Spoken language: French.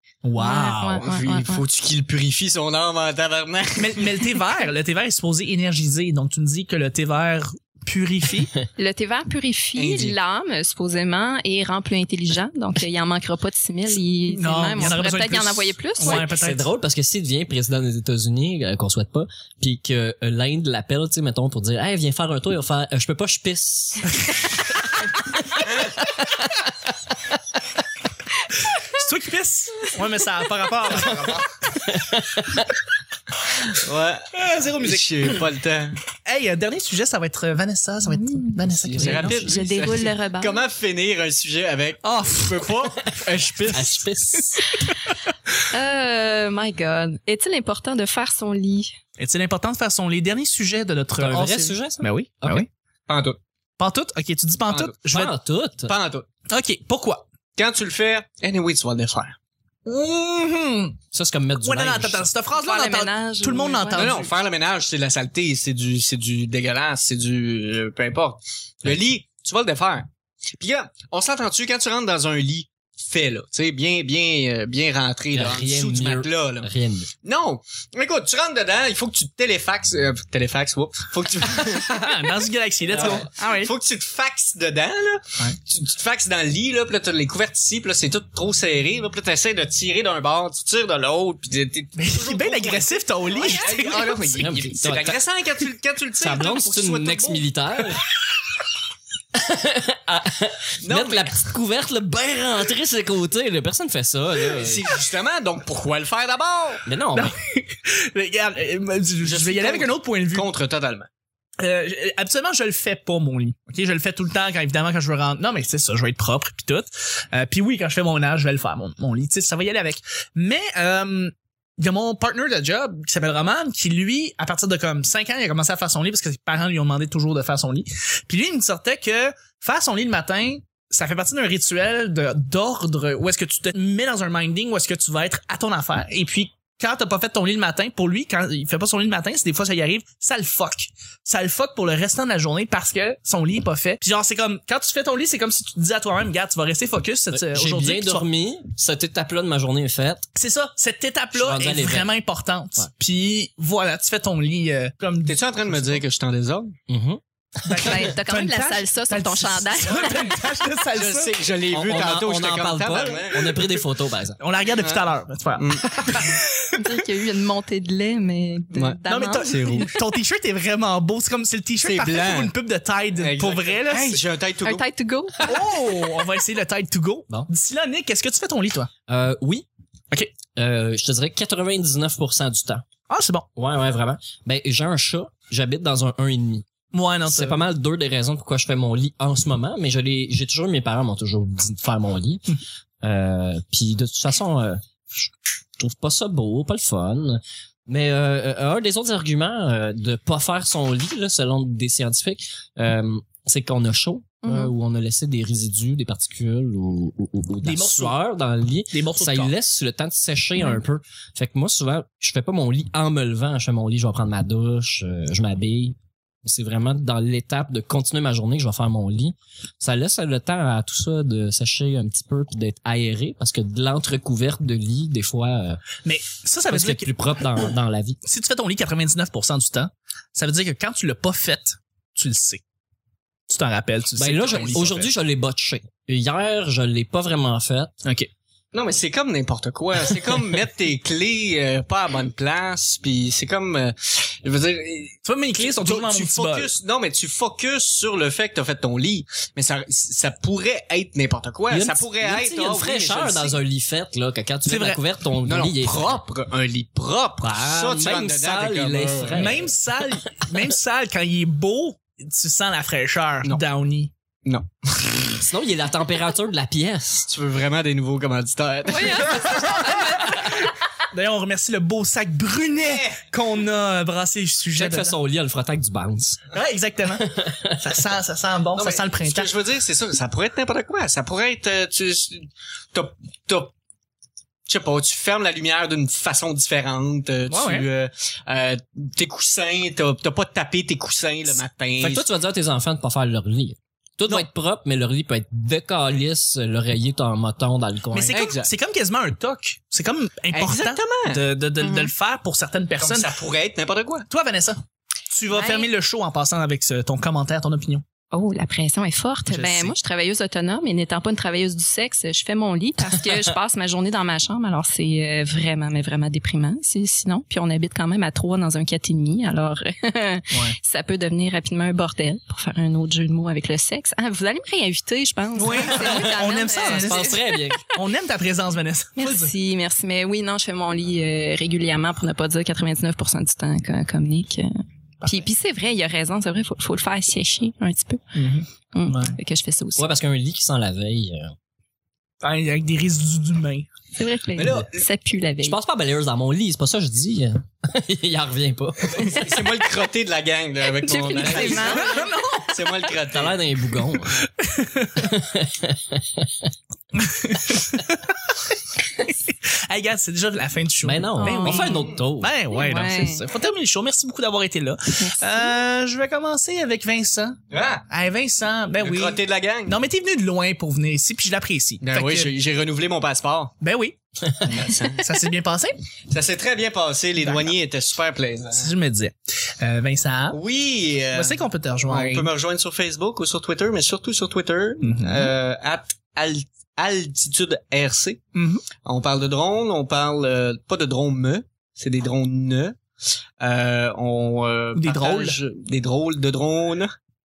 Wow! Ouais, ouais, ouais, ouais. Il faut-tu qu'il purifie son âme en tabernacle? Mais, mais le thé vert, le thé vert est supposé énergiser. Donc, tu me dis que le thé vert purifie. Le thé vert purifie Indien. l'âme, supposément, et rend plus intelligent. Donc, euh, il en manquera pas de 6000. Il, Non, même, il y en on aurait pourrait besoin de peut-être y en plus. envoyer plus. Ouais, C'est- Ben, peut-être. C'est drôle parce que s'il devient président des États-Unis, euh, qu'on souhaite pas, puis que euh, l'Inde l'appelle, tu sais, mettons, pour dire, hey, viens faire un tour, il va faire, Euh, je peux pas, je pisse. C'est toi qui pisses? Ouais, mais ça a pas rapport. Ouais. Ah, zéro musique. J'ai pas le temps. Hey, euh, dernier sujet, ça va être euh, Vanessa. Ça va être Mmh. Vanessa qui C'est va- rapide. Je déroule le rebord. Comment finir un sujet avec Ah, je peux pas, je Ah, pisse. je pisse. Euh, my God. Est-il important de faire son lit? Est-il important de faire son les derniers sujets de notre C'est un vrai hors-série? sujet, ça? Ben oui. Ben Ok. ah. oui. Pas en tout. Pantoute? Ok, tu dis pantoute? Pantoute. Je vais... Pas en tout. Pas en tout. Ok, pourquoi? Quand tu le fais, anyway, tu vas le faire. Mhm. Ça, c'est comme mettre du Ouais, non, non, linge. attends, attends, cette phrase-là, Faire on le l'entend- ménage, tout le monde oui, l'entend. Non, ouais. non, faire le ménage, c'est de la saleté, c'est du, c'est du dégueulasse, c'est du, euh, peu importe. Le lit, tu vas le défaire. Puis là, on s'entend-tu quand tu rentres dans un lit fait là, tu sais, bien, bien, euh, bien rentré Y a là, en rien dessous de du mieux. matelas là. Rien de mieux. Non, écoute, tu rentres dedans, il faut que tu te téléfaxes, euh, téléfaxes, whoop, faut que tu, Ah, dans une galaxie, let's go. Ah oui. faut que tu te faxes dedans là. Ouais. Tu, tu te faxes dans le lit là, puis là t'as les couvertes ici, puis là c'est tout trop serré, là, puis là t'essaies de tirer d'un bord, tu tires de l'autre, puis t'es- t'es C'est bien agressif, ton lit. Hey, ah non, il- il- il- c'est agressant quand tu, quand tu le tires. Ta blonde, faut que c'est ce soit tout une beau. ex-militaire. Ah, Non, mettre mais- la petite couverte, le bien rentrée sur le côté. Là. Personne fait ça. Là. C'est justement, donc pourquoi le faire d'abord? Mais non, mais Regarde, euh, je, je vais y aller avec un autre point de vue. Contre totalement. Euh, je- absolument, je le fais pas mon lit. Ok, je le fais tout le temps quand évidemment quand je veux rentrer. Non, mais c'est ça, je vais être propre puis tout. Euh, puis oui, quand je fais mon âge, je vais le faire mon, mon lit. Tu sais, ça va y aller avec. Mais euh, il y a mon partner de job qui s'appelle Roman qui lui, à partir de comme 5 ans, il a commencé à faire son lit parce que ses parents lui ont demandé toujours de faire son lit. Puis lui, il me sortait que faire son lit le matin, ça fait partie d'un rituel de- d'ordre où est-ce que tu te mets dans un minding où est-ce que tu vas être à ton affaire et puis quand t'as pas fait ton lit le matin, pour lui, quand il fait pas son lit le matin, c'est des fois ça y arrive, ça le fuck. Ça le fuck pour le restant de la journée parce que son lit est pas fait. Puis genre, c'est comme, quand tu fais ton lit, c'est comme si tu te dis à toi-même, regarde, tu vas rester focus cette- euh, j'ai aujourd'hui. bien puis tu vas- dormi. Cette étape-là de ma journée est faite. C'est ça, cette Je suis étape-là rendu à est l'éveil. vraiment importante. Ouais. Puis voilà, tu fais ton lit euh, comme... T'es-tu en train de me dire que je suis en désordre? Mm-hmm. Mhm. Ben, t'as quand même de la salsa sur ton chandail. T'as une tache de Je salsa. sais que je l'ai On vu on en- tantôt, on j'étais en comme parle pas. tabarnak. On a pris des photos, par exemple. On la regarde depuis tout à l'heure. mais c'est Mm. pas grave. On dirait qu'il y a eu une montée de lait, mais. de- Ouais. Non, d'amande. mais ton- ton t-shirt est vraiment beau. C'est comme, c'est le t-shirt C'est parfait blanc. pour une pub de Tide. Pour Exactement. vrai, là. Hey, c'est- j'ai un tête tout Un go. tête to go. Oh! On va essayer le Tide to go. Bon. D'ici là, Nick, est-ce que tu fais ton lit, toi? Euh, oui. OK. Euh, je te dirais 99% du temps. Ah, c'est bon. Ouais, ouais, vraiment. Ben, j'ai un chat. J'habite dans un 1,5. Ouais, non, C'est pas mal deux des raisons pourquoi je fais mon lit en ce moment, mais je l'ai, j'ai toujours, mes parents m'ont toujours dit de faire mon lit. Hmm. Euh, puis de toute façon, euh, je je trouve pas ça beau, pas le fun. Mais euh, euh, un des autres arguments euh, de pas faire son lit, là, selon des scientifiques, euh, c'est qu'on a chaud. euh, Mhm. ou on a laissé des résidus, des particules ou, ou, ou- ou de Des la morceaux. sueur dans le lit. Des morceaux Ça de y corps. laisse le temps de sécher Mm. un peu. Fait que moi, souvent, je fais pas mon lit en me levant. Je fais mon lit, je vais prendre ma douche, euh, je m'habille. C'est vraiment dans l'étape de continuer ma journée que je vais faire mon lit. Ça laisse le temps à tout ça de sécher un petit peu puis d'être aéré parce que de l'entrecouverte de lit, des fois, euh, Mais ça, ça c'est veut ce qui dire est que plus propre dans, dans la vie. si tu fais ton lit 99% du temps, ça veut dire que quand tu l'as pas fait, tu le sais. Tu t'en rappelles, tu le sais. Ben là, que je- ton lit est pas aujourd'hui, je l'ai botché. Hier, je l'ai pas vraiment fait. fait. OK. Non, mais c'est comme n'importe quoi. C'est comme mettre tes clés euh, pas à bonne place, puis c'est comme... euh, je veux dire... euh, Tu vois, mes clés sont toujours dans mon tu petit bol. focus, non, mais tu focus sur le fait que t'as fait ton lit. Mais ça, ça pourrait être n'importe Il quoi. y a une Ça petite- pourrait il y a une être. petite- Il y a une ah oui, fraîcheur je le sais. dans un lit fait, là, que quand tu C'est lèves la vrai. couverte, ton Non, lit non, est propre. Un lit propre. Ah, ça, tu même rentres dedans, sale, t'es comme, il est euh, frais. Même sale, même sale, quand il est beau, tu sens la fraîcheur Non. Downy. Sinon, il y a la température de la pièce. Tu veux vraiment des nouveaux commanditaires? D'ailleurs, on remercie le beau sac brunet qu'on a brassé le sujet. Jack fait dedans. son lit, elle le frotte avec du bounce. Ouais, exactement. ça sent, ça sent bon, Non, ça mais sent le Ce printemps. que je veux dire, c'est ça. Ça pourrait être n'importe quoi. Ça pourrait être, euh, tu, t'as, t'as- je sais pas, tu fermes la lumière d'une façon différente. euh, Ouais, tu, euh, euh, tes coussins, t'as, t'as pas tapé tes coussins le matin. Fait que toi, tu vas dire à tes enfants de pas faire leur lit. Tout Non. va être propre, mais leur lit peut être de calice, l'oreiller, ton moton dans le coin. Mais c'est comme, exact. c'est comme quasiment un toc. C'est comme important Exactement. Mm-hmm. de, de, de, de le faire pour certaines Donc, personnes. ça pourrait être n'importe quoi. Toi, Vanessa, tu vas Ben- fermer le show en passant avec ce- ton commentaire, ton opinion. Oh, la pression est forte. Je ben sais. moi, je suis travailleuse autonome et n'étant pas une travailleuse du sexe, je fais mon lit parce que je passe ma journée dans ma chambre. Alors c'est euh, vraiment, mais vraiment déprimant. c'est- Sinon, puis on habite quand même à trois dans un quatre et demi. Alors ça peut devenir rapidement un bordel pour faire un autre jeu de mots avec le sexe. Ah, vous allez me réinviter, je pense. Oui. C'est moi qui On amène, aime euh, ça, on Ça se passe très bien. On aime ta présence, Vanessa. Merci, merci. Mais oui, non, je fais mon lit euh, régulièrement pour ne pas dire 99% du temps comme, comme Nick. euh. Puis, puis c'est vrai, il a raison, c'est vrai, faut, faut le faire sécher un petit peu. Mm-hmm. Mm. Ouais. Fait que je fais ça aussi. Ouais, parce qu'un lit qui sent la veille. euh, Ah, Avec des résidus d'humains. C'est vrai que Mais là, ça pue la veille. Je passe pas balayeuse dans mon lit, c'est pas ça que je dis. euh. Il en revient pas. C'est moi le crotté de la gang, là, avec mon Définitivement. C'est moi le crotté. T'as l'air d'un bougon. Hey, gars, c'est déjà la fin du show. Mais non, Ben on oui. fait un autre tour. Ben ouais, non, Ouais. c'est ça. Faut terminer le show. Merci beaucoup d'avoir été là. Merci. Euh, je vais commencer avec Vincent. Ah, Hey, Vincent, ben le oui. crotté de la gang. Non, mais t'es venu de loin pour venir ici, puis je l'apprécie. Ben Fait oui, que- j'ai- j'ai renouvelé mon passeport. ben oui. ça s'est bien passé, Ça s'est très bien passé. Les douaniers étaient super plaisants. si je me disais. Euh, Vincent, Oui. euh, où c'est qu'on peut te rejoindre? on peut me rejoindre sur Facebook ou sur Twitter, mais surtout sur Twitter, Mhm. euh, at al- altitude RC. Mhm. On parle de drones, on parle euh, pas de drones me, c'est des drones ne. Euh, on euh, Des partage des drôles de drones.